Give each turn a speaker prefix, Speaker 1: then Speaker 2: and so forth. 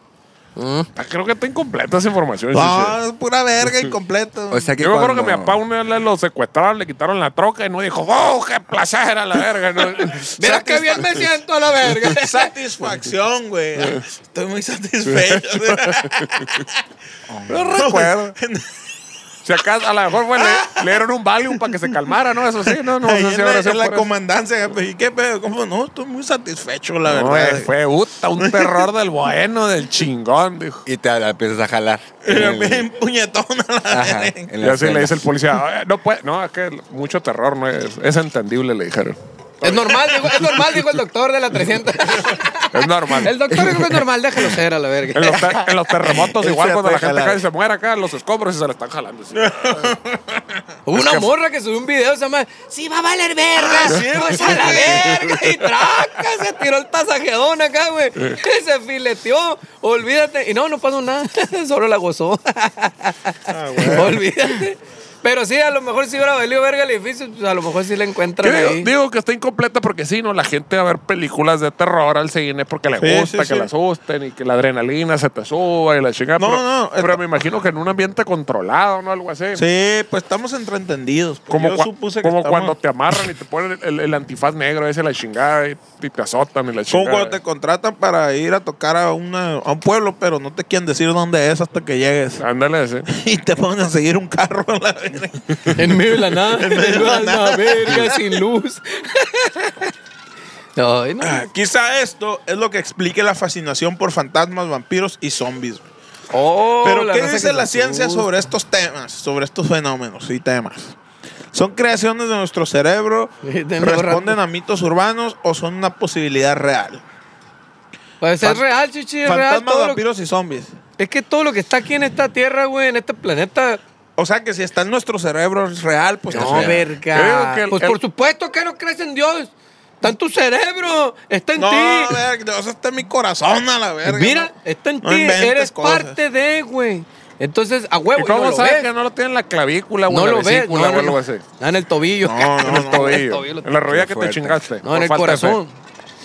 Speaker 1: Ah, Creo que está incompleta esa información.
Speaker 2: Ah,
Speaker 1: Shishi.
Speaker 2: es pura verga incompleta.
Speaker 3: O sea que
Speaker 1: Yo me acuerdo que
Speaker 3: cuando-
Speaker 1: mi papá una vez lo secuestraron, le quitaron la troca y no dijo, ¡oh, qué placer a la verga! ¿no?
Speaker 4: Mira qué bien me siento a la verga.
Speaker 2: Satisfacción, güey. Estoy muy satisfecho. no recuerdo.
Speaker 1: Si acaso, a lo mejor fue, le, le dieron un Valium para que se calmara, ¿no? Eso sí, no, no.
Speaker 2: Ahí
Speaker 1: no sé si
Speaker 2: en la,
Speaker 1: habrá sido
Speaker 2: en la
Speaker 1: por eso.
Speaker 2: comandancia, pues, ¿y qué pedo? ¿Cómo? No, estoy muy satisfecho, la
Speaker 1: No,
Speaker 2: verdad.
Speaker 1: eh, fue puta, un terror del bueno, del chingón, dijo.
Speaker 3: Y te la empiezas a jalar.
Speaker 2: Bien puñetona la
Speaker 3: Ajá,
Speaker 2: verga.
Speaker 3: en
Speaker 1: Y
Speaker 3: la
Speaker 1: así le
Speaker 3: escena.
Speaker 1: dice el policía, "Eh, no puede, no, es que mucho terror, no es, es entendible, le dijeron.
Speaker 4: Es normal, digo, es normal, dijo el doctor de la 300.
Speaker 1: Es normal.
Speaker 4: El doctor dijo que es normal, déjalo ser a la verga.
Speaker 1: En los, ter- en los terremotos,
Speaker 3: Él
Speaker 1: igual
Speaker 3: se
Speaker 1: cuando la
Speaker 3: puede
Speaker 1: gente
Speaker 3: jalar.
Speaker 1: casi se muere acá, los escombros y se la están jalando. así.
Speaker 4: Hubo una morra que subió un video, se llama, sí va a valer verga, pues a la verga, y traca, se tiró el pasajedón acá, güey. Se fileteó, olvídate. Y no, no pasó nada, solo la gozó. Olvídate. Pero sí, a lo mejor si hubiera valido verga el edificio, pues a lo mejor sí la
Speaker 1: Yo
Speaker 4: encuentran
Speaker 1: digo,
Speaker 4: ahí.
Speaker 1: digo que está incompleta porque sí, ¿no? La gente va a ver películas de terror al cine porque le
Speaker 2: Sí,
Speaker 1: gusta
Speaker 2: sí,
Speaker 1: que
Speaker 2: sí.
Speaker 1: la asusten y que la adrenalina se te suba y la chingada.
Speaker 2: No,
Speaker 1: pero,
Speaker 2: no,
Speaker 1: pero
Speaker 2: está-
Speaker 1: me imagino que en un ambiente controlado, ¿no? Algo así.
Speaker 2: Sí, pues estamos entreentendidos. pues.
Speaker 1: Como,
Speaker 2: Yo
Speaker 1: cua-
Speaker 2: supuse que
Speaker 1: como
Speaker 2: estamos-
Speaker 1: cuando te amarran y te ponen el, el antifaz negro ese, la chingada, y, y te azotan y la
Speaker 2: Como
Speaker 1: chingada.
Speaker 2: cuando te contratan para ir a tocar a, una, a un pueblo, pero no te quieren decir dónde es hasta que llegues.
Speaker 1: Ándale ese.
Speaker 2: Y te ponen a seguir un carro a la verga.
Speaker 4: En medio de la nada, en medio de la
Speaker 2: nada.
Speaker 4: verga, sin luz. Ay, no.
Speaker 2: Quizá esto es lo que explique la fascinación por fantasmas, vampiros y zombies. güey.
Speaker 4: Oh,
Speaker 2: Pero
Speaker 4: la
Speaker 2: ¿qué
Speaker 4: raza
Speaker 2: dice
Speaker 4: que
Speaker 2: la
Speaker 4: se
Speaker 2: ciencia
Speaker 4: asusta.
Speaker 2: sobre estos temas, sobre estos fenómenos y temas? ¿Son creaciones de nuestro cerebro?
Speaker 4: De nuevo
Speaker 2: ¿Responden
Speaker 4: rato.
Speaker 2: a mitos urbanos o son una posibilidad real?
Speaker 4: Pues es
Speaker 2: Fan-
Speaker 4: real, chichi, es real.
Speaker 2: Fantasmas,
Speaker 4: Todo lo,
Speaker 2: vampiros y zombies.
Speaker 4: es que todo lo que está aquí en esta tierra, güey, en este planeta.
Speaker 2: O sea que si está en nuestro cerebro es real, pues es
Speaker 4: No,
Speaker 2: real.
Speaker 4: verga.
Speaker 1: Yo digo que el-
Speaker 4: pues
Speaker 1: el-
Speaker 4: por supuesto que no crees en Dios. Está en tu cerebro, está en
Speaker 2: No,
Speaker 4: ti.
Speaker 2: verga, Dios está en mi corazón a la verga.
Speaker 4: Mira,
Speaker 2: no.
Speaker 4: está en
Speaker 2: No
Speaker 4: ti,
Speaker 2: inventes
Speaker 4: eres
Speaker 2: cosas.
Speaker 4: parte de, güey. Entonces, a huevo,
Speaker 1: ¿Y
Speaker 4: y no
Speaker 1: cómo
Speaker 4: lo
Speaker 1: sabes
Speaker 4: ves.
Speaker 1: que no lo tienen en la clavícula o
Speaker 4: No
Speaker 1: en la
Speaker 4: lo ves, no,
Speaker 1: vesícula o
Speaker 4: no,
Speaker 1: algo
Speaker 4: no.
Speaker 1: así?
Speaker 4: Está en el tobillo.
Speaker 2: No, no,
Speaker 1: En el
Speaker 2: no.
Speaker 1: tobillo.
Speaker 4: tobillo lo-
Speaker 1: En la rodilla
Speaker 3: Qué
Speaker 1: que te
Speaker 3: fuerte.
Speaker 1: chingaste.
Speaker 4: No,
Speaker 1: por
Speaker 4: en el
Speaker 1: falta de fe.
Speaker 4: corazón.